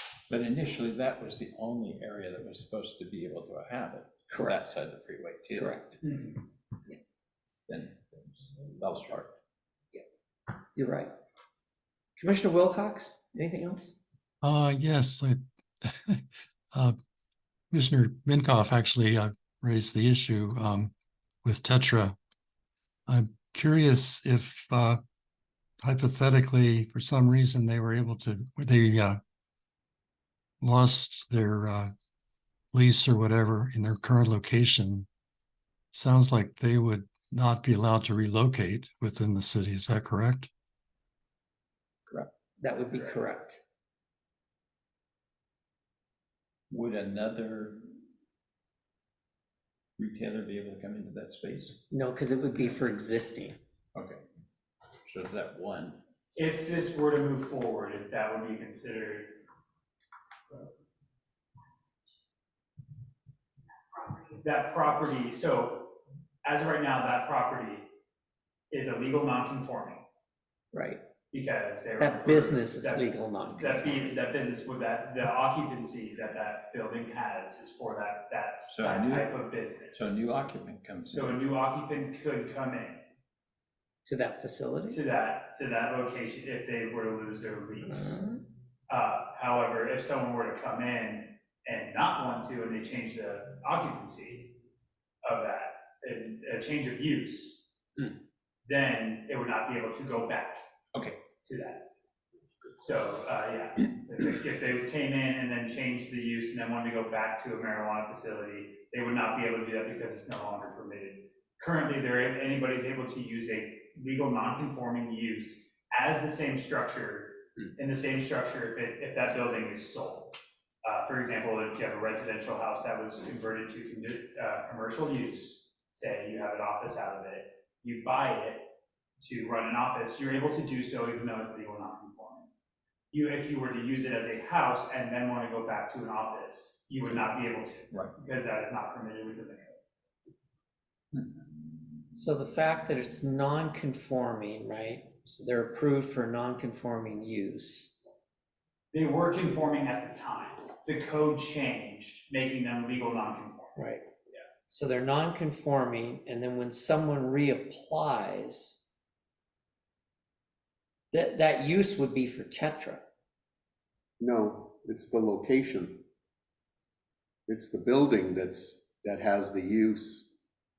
But initially, that was the only area that was supposed to be able to have it. was Correct. That side of the freeway too. Correct. Then that was hard. You're right. Commissioner Wilcox, anything else? Uh, yes, I, uh, Commissioner Minkoff actually, uh, raised the issue, um, with Tetra. I'm curious if, uh, hypothetically, for some reason, they were able to, they, uh, lost their, uh, lease or whatever in their current location. Sounds like they would not be allowed to relocate within the city. Is that correct? That would be correct. Would another retailer be able to come into that space? No, because it would be for existing. Okay. So is that one? If this were to move forward, if that would be considered, that property, so as of right now, that property is a legal non-conforming Right, because they were. that business is that- legal non That be, that business with that, the occupancy that that building has is for that, that's So that new- type of business. So a new occupant comes So a in, new occupant could come in to that facility. to that, to that location if they were to lose their lease. Uh, Uh, however, if someone were to come in and not want to, and they change the occupancy of that, and a change of use, Hmm. then it would not be able to go back. Okay. To that. So, uh, yeah, if, if they came in and then changed the use and then wanted to go back to a marijuana facility, they would not be able to do that because it's no longer permitted. Currently, there, anybody's able to use a legal non-conforming use as the same structure, in the same structure if it, if that building is sold. Uh, for example, if you have a residential house that was converted to condi- uh, commercial use, say you have an office out of it, you buy it to run an office, you're able to do so even though it's legal non-conforming. You, if you were to use it as a house and then want to go back to an office, you would not be able to. Right. Because that is not permitted within the code. So the fact that it's non-conforming, right, so they're approved for non-conforming use. They were conforming at the time. The code changed, making them legal non-conforming. Right. Yeah. So they're non-conforming, and then when someone reapplies, that, that use would be for Tetra. No, it's the location. It's the building that's, that has the use